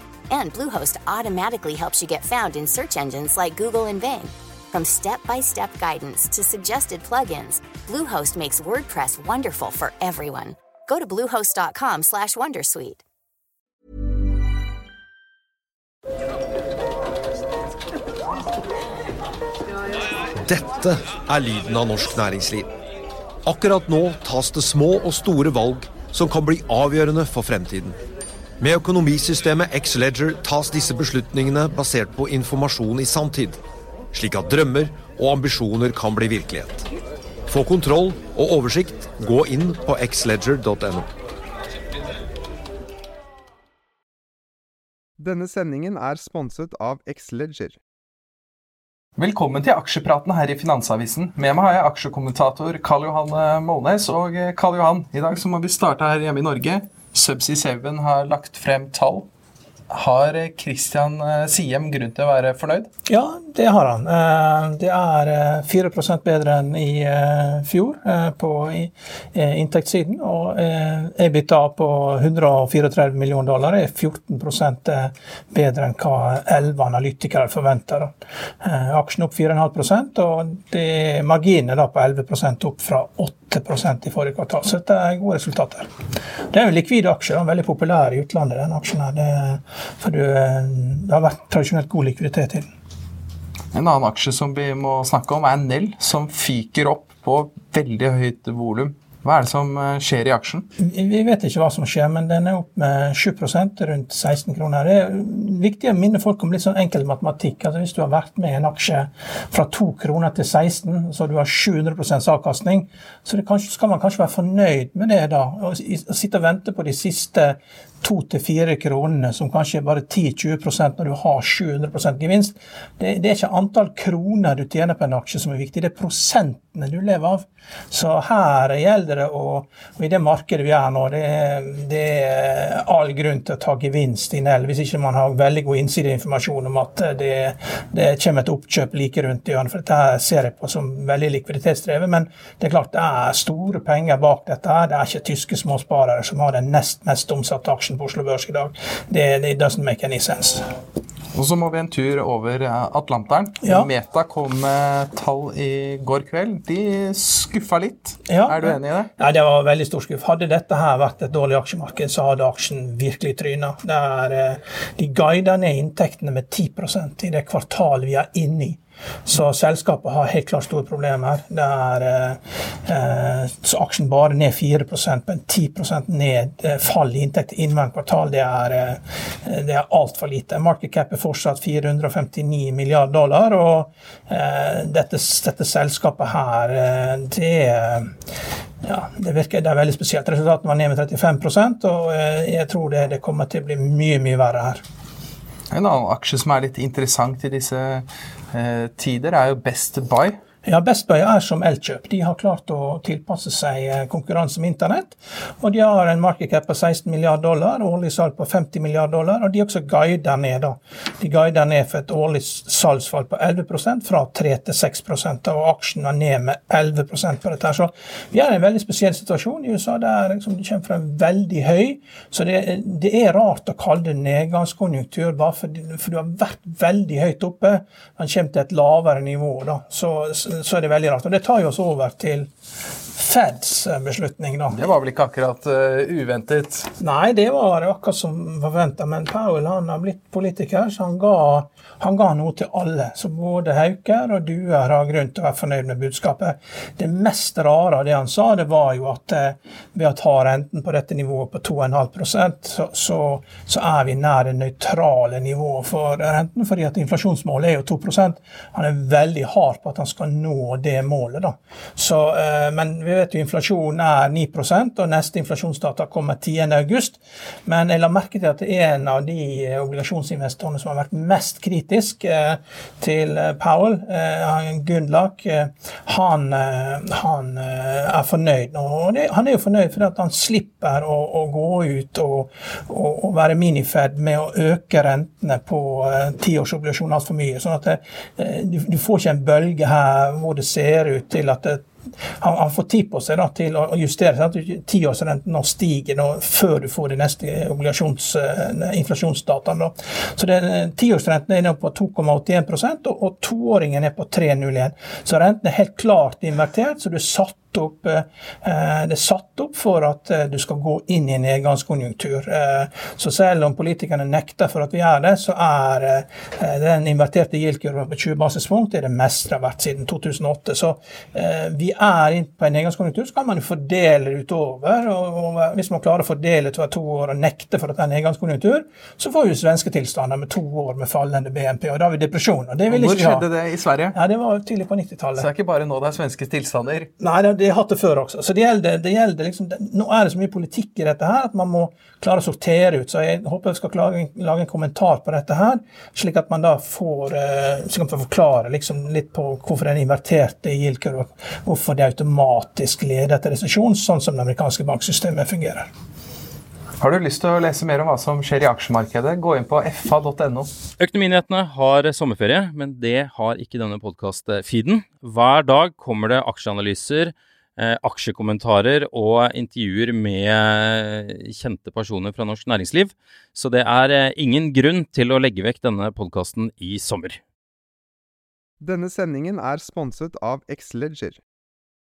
And Bluehost automatically helps you get found in search engines like Google and Bing. From step-by-step guidance to suggested plugins, Bluehost makes WordPress wonderful for everyone. Go to bluehost.com/wondersuite. Dette er lyden av norsk næringsliv. Akkurat nå tas det små og store valg som kan bli avgjørende for fremtiden. Med økonomisystemet X-Leger tas disse beslutningene basert på informasjon i sanntid, slik at drømmer og ambisjoner kan bli virkelighet. Få kontroll og oversikt, gå inn på xledger.no. Denne sendingen er sponset av Xleger. Velkommen til aksjepraten her i Finansavisen. Med meg har jeg aksjekommentator Karl Johan Målnes. Og Karl Johan, i dag så må vi starte her hjemme i Norge. Subsea 7 har lagt frem tall. Har Christian Siem grunn til å være fornøyd? Ja, det har han. Det er 4% bedre enn i fjor på inntektssiden. Og EBITDA på 134 millioner dollar er 14% bedre enn hva 11 analytikere forventer. Aksjen opp 4,5% og det er marginene på 11% opp fra 8 i forrige kvartal. Så dette er gode resultater. Det er en likvid aksje, den er veldig populær i utlandet. den aksjen her. Det, for det har vært tradisjonelt god likviditet i den. En annen aksje som vi må snakke om, er Nell, som fyker opp på veldig høyt volum. Hva er det som skjer i aksjen? Vi vet ikke hva som skjer, men den er opp med 7% rundt 16 kroner. Det er viktig å minne folk om litt sånn enkel matematikk. Altså Hvis du har vært med i en aksje fra 2 kroner til 16, så du har 700% avkastning, så kanskje, skal man kanskje være fornøyd med det da. Å sitte og vente på de siste to til fire kronene, som kanskje er bare 10-20 når du har 700 gevinst. Det, det, er ikke antall kroner du tjener på en aksje som er viktig, det er prosentene du lever av. Så her gjelder å Og i det markedet vi er nå, det det er all grunn til å ta gevinst i Nell, hvis ikke man har veldig god innsideinformasjon om at det, det kommer et oppkjøp like rundt hjørnet. For dette ser jeg på som veldig likviditetsdrevet. Men det er klart det er store penger bak dette. her. Det er ikke tyske småsparere som har den nest mest omsatte aksjen på Oslo Børs i dag. Det, det doesn't make any sense. Og så må vi en tur over Atlanteren. Ja. Meta kom med tall i går kveld. De skuffa litt. Ja. Er du enig i det? Ja, det var veldig stor skuff. Hadde dette her vært et dårlig aksjemarked, så hadde aksjen virkelig tryna. De guider ned inntektene med 10% i det kvartalet vi er inne i. Så selskapet har helt klart store problemer. Det er eh, så aksjen bare ned 4% men 10% ned eh, fall i inntekt inneværende kvartal. Det er, eh, det er altfor lite. Market cap er fortsatt 459 milliarder dollar, og eh, dette, dette, selskapet her, eh, det ja, det virker det er veldig spesielt. Resultatene var ned med 35 og eh, jeg tror det, det kommer til å bli mye, mye verre her. En annen aksje som er litt interessant i disse eh, tider, er jo Best Buy. Ja, Best Buy er som Elkjøp. De har klart å tilpasse seg eh, konkurranse med internett. Og de har en market cap på 16 milliarder dollar, årlig salg på 50 milliarder dollar. Og de også guider ned. da. De guider ned for et årlig salgsfall på 11 fra 3 til 6 og aksjen var ned med 11 på dette. Så vi er i en veldig spesiell situasjon i USA. der liksom, Det kommer fra en veldig høy. Så det, det er rart å kalle det nedgangskonjunktur, bare for, for, du har vært veldig høyt oppe. Den kommer til et lavere nivå. da. Så så er det veldig rart. Og det tar jo oss over til Feds eh, beslutning, da. Det var vel ikke akkurat uh, uventet? Nei, det var akkurat som forventa. Men Powell han har blitt politiker, så han ga, han ga, noe til alle. Så både hauker og duer har grunn til å være fornøyd med budskapet. Det mest rare av det han sa, det var jo at uh, ved å ta renten på dette nivået på 2,5 så, så, så er vi nær det nøytrale nivået for renten, fordi at inflasjonsmålet er jo 2 Han er veldig hard på at han skal nå det målet. Så, uh, men Vi vet jo inflasjonen er 9% og neste inflasjonsdata kommer 10.8. Men jeg la merke til at en av de obligasjonsinvestorene som har vært mest kritisk eh, til Powell, eh, Gundlach, han, han er fornøyd. Og han er jo fornøyd fordi han slipper å, å gå ut og, og, og, være minifed med å øke rentene på tiårsobligasjoner altfor mye. sånn at du, du får ikke en bølge her hvor det ser ut til at det, han, han, får tid på seg da, til å justere. sånn Tiårsrenten stiger nå, før du får de neste uh, inflasjonsdataene. Så Tiårsrenten er nå på 2,81% og, og toåringen er på 3,01. Så renten er helt klart invertert. så du satt opp, eh, det er satt opp for at eh, du skal gå inn i en nedgangskonjunktur. Eh, så selv om politikerne nekter for at vi gjør det, så er den inverterte yield-kurven på 20 basispunkt det meste det har vært siden 2008. Så vi er inne på en nedgangskonjunktur, så kan man fordele det utover. Og hvis man klarer å fordele utover to år og nekte for at det er nedgangskonjunktur, så får vi svenske tilstander med to år med fallende BNP, og da har vi depresjon. og det vil Hvor skjedde det i Sverige? Ja, Det var tidlig på 90-tallet. Så det er ikke bare nå det er svenske tilstander? Nei, det, de har hatt det før også. Så det gjelder, det gjelder liksom, Nå er det så mye politikk i dette her at man må klare å sortere ut. Så jeg håper jeg skal lage, lage en kommentar på dette her, slik at man da får eh, så kan man forklare liksom litt på hvorfor den inverterte yield-kurva hvorfor det automatisk leder til resesjon, sånn som det amerikanske banksystemet fungerer. Har du lyst til å lese mer om hva som skjer i aksjemarkedet, gå inn på fa.no. Økonominyhetene har sommerferie, men det har ikke denne podkast-feeden. Hver dag kommer det aksjeanalyser aksjekommentarer og intervjuer med kjente personer fra norsk næringsliv. Så det er eh, ingen grunn til å legge vekk denne podkasten i sommer. Denne sendingen er sponset av Xleger.